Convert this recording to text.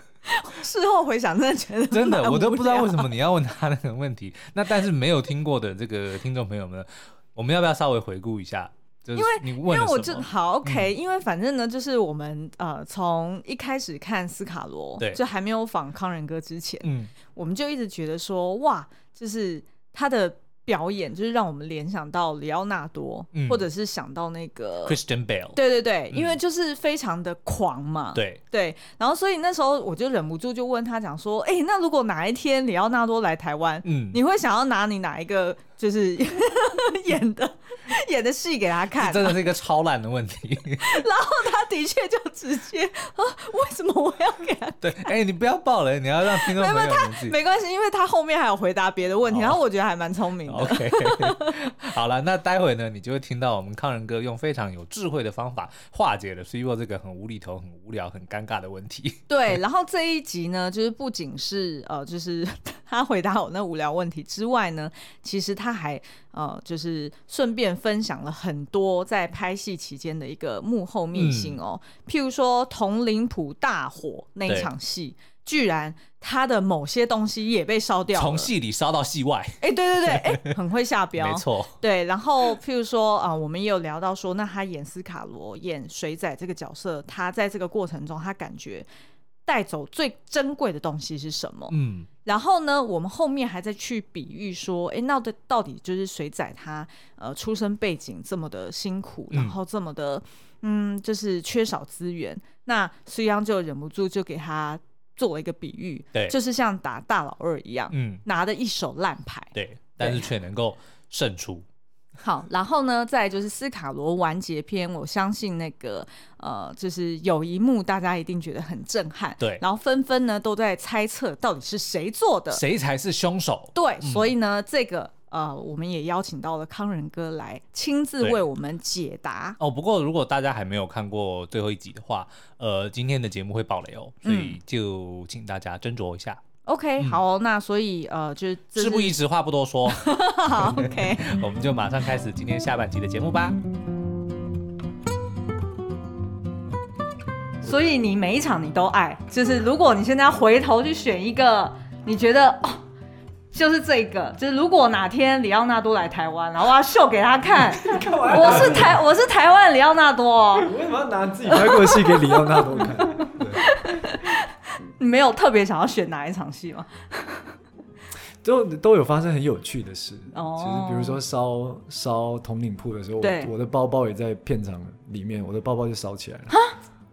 事后回想，真的觉得真的，蛮我都无不知道聊为什么你要问他那个问题。 那但是没有听过的这个听众朋友们，我们要不要稍微回顾一下？就是你因问为了我什就么？嗯好 OK，、因为反正呢，就是我们呃从一开始看斯卡罗对，就还没有访康仁哥之前，嗯，我们就一直觉得说哇，就是他的表演就是让我们联想到里奥纳多，嗯或者是想到那个， Christian Bale，呃对对对，嗯因为就是非常的狂嘛，对对，然后所以那时候我就忍不住就问他讲说，哎、那如果哪一天里奥纳多来台湾，嗯，你会想要拿你哪一个就是 演的 演的戏给他看？真的是一个超烂的问题。 他的确就直接 啊，为什么我要给他？对，哎、你不要爆雷，你要让听众朋友们自己。没关系，因为他后面还有回答别的问题，嗯哦然后我觉得还蛮聪明的。 OK，好了，那待会呢，你就会听到我们康仁哥用非常有智慧的方法化解了 C U 这个很无厘头、很无聊、很尴尬的问题。对，然后这一集呢，就是不仅是呃， 就是他回答我那无聊问题之外呢，其实他还呃，就是顺便分享了很多在拍戏期间的一个幕后秘嗯辛哦，譬如说铜陵浦大火那一对场戏，居然他的某些东西也被烧掉从了。戏里烧到戏外，哎、对对对，哎、很会下标，没错，对，然后譬如说啊、呃我们也有聊到说，那他演斯卡罗、演水仔这个角色，他在这个过程中，他感觉带走最珍贵的东西是什么？嗯，然后呢，我们后面还在去比喻说，诶，那的到底就是水仔他呃出身背景这么的辛苦，嗯然后这么的嗯，就是缺少资源，那苏央就忍不住就给他做了一个比喻，对就是像打大老二一样，嗯，拿的一手烂牌。对，但是却能够胜出，好，然后呢，再来就是斯卡罗完结篇，我相信那个呃，就是有一幕大家一定觉得很震撼，对然后纷纷呢都在猜测到底是谁做的，谁嗯才是凶手？对，所以呢，这个呃，我们也邀请到了康仁哥来亲自对为我们解答，哦，不过如果大家还没有看过最后一集的话，呃，今天的节目会爆雷哦，所嗯以就请大家斟酌一下。 OK，、好哦、那所以呃，就是这嗯事不宜迟，话不多 说，好，OK，我们就马上开始今天下半集的节目吧。所以你每一场你都爱，就是如果你现在要回头去选一个，你觉得哦，就是这个，就是如果哪天里奥纳多来台湾，然后我要秀给他看，干嘛我是台我是台湾里奥纳多哦，为什么要拿自己拍过的戏给里奥纳多看？ 你没有特别想要选哪一场戏吗？都都有发生很有趣的事，哦就是比如说烧烧铜领铺的时候，对我我的包包也在片场里面，我的包包就烧起来了，